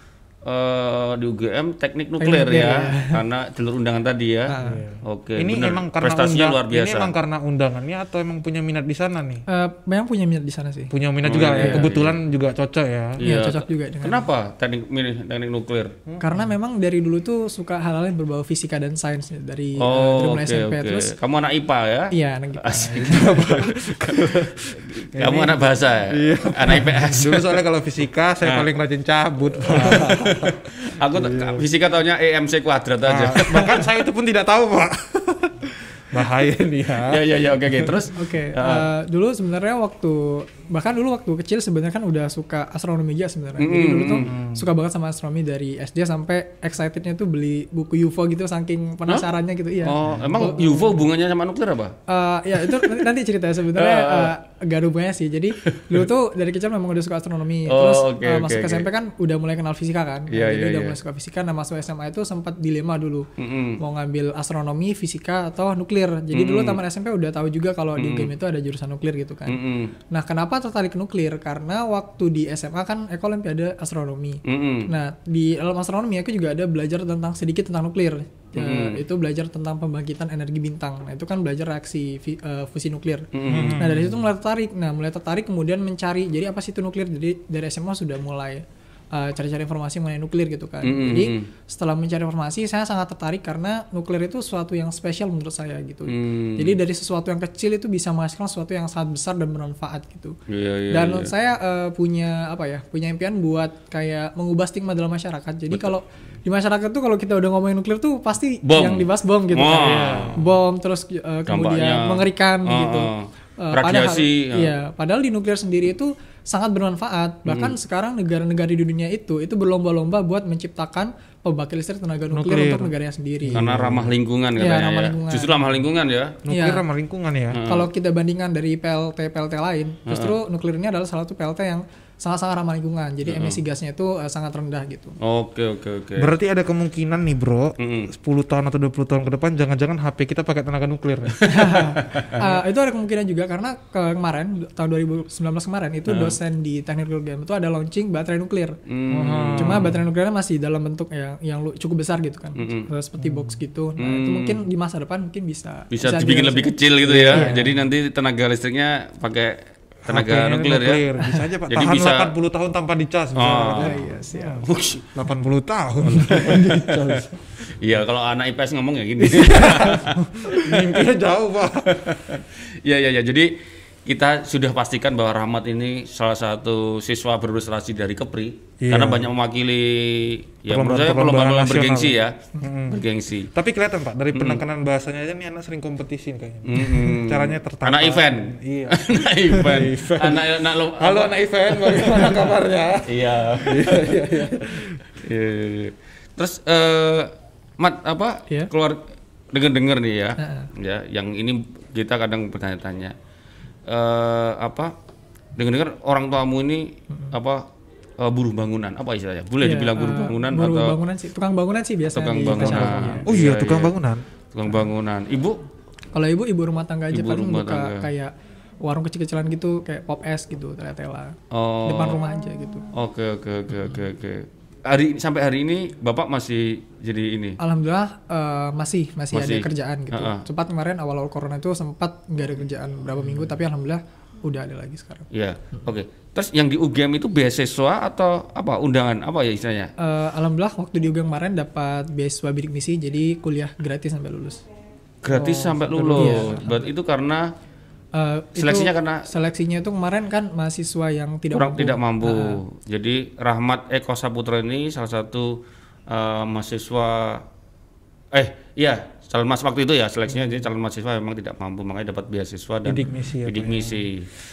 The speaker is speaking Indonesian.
eh, di UGM teknik nuklir ya, ya. karena jalur undangan tadi ya. Ah. Oke. ini bener. emang karena prestasinya undang- luar biasa. Ini emang karena undangannya atau emang punya minat di sana nih? Eh, memang punya minat di sana sih. Punya minat Oh, juga iya, ya. Kebetulan juga cocok ya. Iya, cocok juga dengan. Kenapa teknik milih teknik nuklir? Karena memang dari dulu tuh suka hal-hal yang berbau fisika dan sains dari, eh, dari Oh, mulai oke SMP oke. terus Kamu anak IPA ya? iya anak. Asik. Kamu anak bahasa ya? Iya. Anak IPS. Dulu soalnya kalau fisika saya paling rajin cabut. Aku t- fisika taunya EMC kuadrat aja. Ah, bahkan saya itu pun tidak tahu, Pak. Bahaya nih Ya ya. ya ya oke oke. Terus Oke, Ah. eh, dulu sebenarnya waktu bahkan dulu waktu kecil sebenarnya kan udah suka astronomi aja sebenarnya. Jadi dulu tuh suka banget sama astronomi dari SD sampai excitednya tuh beli buku UFO gitu saking penasarannya gitu iya. Oh, emang UFO hubungannya sama nuklir apa? Eh, ya itu nanti- nanti ceritanya sebenarnya eh, gak ada hubungannya sih. Jadi dulu tuh dari kecil memang udah suka astronomi. Oh, Terus eh, oke, masuk ke oke. SMP kan udah mulai kenal fisika kan. Iya, Jadi iya, udah iya. mulai suka fisika. Nah masuk SMA itu sempat dilema dulu. Mm-mm. Mau ngambil astronomi, fisika atau nuklir. Jadi dulu taman SMP udah tahu juga kalau di UGM itu ada jurusan nuklir gitu kan. Mm-mm. Nah kenapa tertarik nuklir? Karena waktu di SMA kan Eko Olimpiade astronomi. Mm-mm. Nah, di dalam astronomi aku juga ada belajar tentang sedikit tentang nuklir. Ya, Itu belajar tentang pembangkitan energi bintang. Nah, itu kan belajar reaksi eh, fusi nuklir. Nah, dari situ mulai tertarik. Nah, mulai tertarik kemudian mencari jadi apa sih itu nuklir. Jadi dari SMA sudah mulai eh, cari-cari informasi mengenai nuklir gitu kan. Mm-mm. Jadi setelah mencari informasi, saya sangat tertarik karena nuklir itu sesuatu yang spesial menurut saya gitu. Mm. Jadi dari sesuatu yang kecil itu bisa menghasilkan sesuatu yang sangat besar dan bermanfaat gitu. Iya iya. Dan iya. saya eh, punya apa ya? Punya impian buat kayak mengubah stigma dalam masyarakat. Jadi kalau di masyarakat tuh kalau kita udah ngomongin nuklir tuh pasti Bom. yang dibahas bom gitu Wah. kan. Bom terus eh, kemudian Dampaknya. mengerikan Oh, gitu. oh. Radiasi, padahal, iya, padahal di nuklir sendiri itu sangat bermanfaat. Bahkan sekarang negara-negara di dunia itu itu berlomba-lomba buat menciptakan pembangkit listrik tenaga nuklir, Nuklir. untuk negaranya sendiri. Karena ramah lingkungan Iya, katanya ramah ya. lingkungan. Justru ramah lingkungan ya. Nuklir Iya. sama lingkungan ya. Kalau kita bandingkan dari PLT PLT lain, justru nuklir ini adalah salah satu PLT yang sangat-sangat ramah lingkungan. Jadi emisi gasnya itu eh, sangat rendah gitu. Oke oke oke. Berarti ada kemungkinan nih, Bro. Mm-mm. 10 tahun atau 20 tahun ke depan jangan-jangan HP kita pakai tenaga nuklir. ya? Eh, itu ada kemungkinan juga karena ke- kemarin tahun 2019 kemarin itu dosen di teknik UGM itu ada launching baterai nuklir. Hmm. Cuma baterai nuklirnya masih dalam bentuk yang yang lu- cukup besar gitu kan, Eh, seperti box gitu. Nah itu mungkin di masa depan mungkin bisa Bisa dibikin lebih kecil gitu ya. Iya. Jadi nanti tenaga listriknya pakai tenaga HP-nya nuklir, ya. Bisa aja, Pak. Jadi Tahan bisa 80 tahun tanpa dicas. Oh. misalnya. Ah, iya siap. Wush. 80 tahun. Iya, kalau anak IPS ngomong ya gini. Mimpinya jauh, Pak. Iya iya iya. Jadi kita sudah pastikan bahwa Rahmat ini salah satu siswa berprestasi dari Kepri Iya. karena banyak mewakili ya menurut saya Perlombaan- bergengsi ya. Bergengsi. Tapi kelihatan, Pak, dari penekanan bahasanya aja nih anak sering kompetisi kayaknya. Mm-mm. Caranya tertata. Anak event. Iya. anak event. Anak anak lo. Halo anak event, bagaimana kabarnya? Iya. Iya iya iya. Terus eh Mat apa Iya. keluar dengar-dengar nih ya. Heeh. Ya, yang ini kita kadang bertanya-tanya. Eh apa? Dengar-dengar orang tuamu ini apa eh, buruh bangunan apa istilahnya? Boleh Iya, dibilang buruh eh, bangunan buruh atau bangunan sih, tukang bangunan sih biasanya tukang bangunan? iya. Oh iya, Iya, tukang iya. bangunan. tukang bangunan. Ibu Kalau ibu ibu rumah tangga aja Ibu paling rumah buka tangga. kayak warung kecil-kecilan gitu kayak pop es gitu tela-tela oh depan rumah aja gitu. Oke oke oke oke oke. Hari sampai hari ini Bapak masih jadi ini. Alhamdulillah eh, masih, masih Masih. ada kerjaan gitu. Ha-ha. Sempat kemarin awal-awal corona itu sempat nggak ada kerjaan berapa minggu tapi alhamdulillah udah ada lagi sekarang. Ya, oke. Terus yang di UGM itu beasiswa atau apa? Undangan apa ya istilahnya? Eh, alhamdulillah waktu di UGM kemarin dapat beasiswa bidik misi jadi kuliah gratis sampai lulus. Gratis sampai lulus. Berarti itu karena Eh, itu Seleksinya karena- seleksinya itu kemarin kan mahasiswa yang tidak kurang mampu. tidak mampu. Jadi Rahmat Eko Saputra ini salah satu eh, mahasiswa eh iya calon mas waktu itu ya seleksinya jadi calon mahasiswa memang tidak mampu makanya dapat beasiswa dan Bidik misi ya, bidik ya. misi.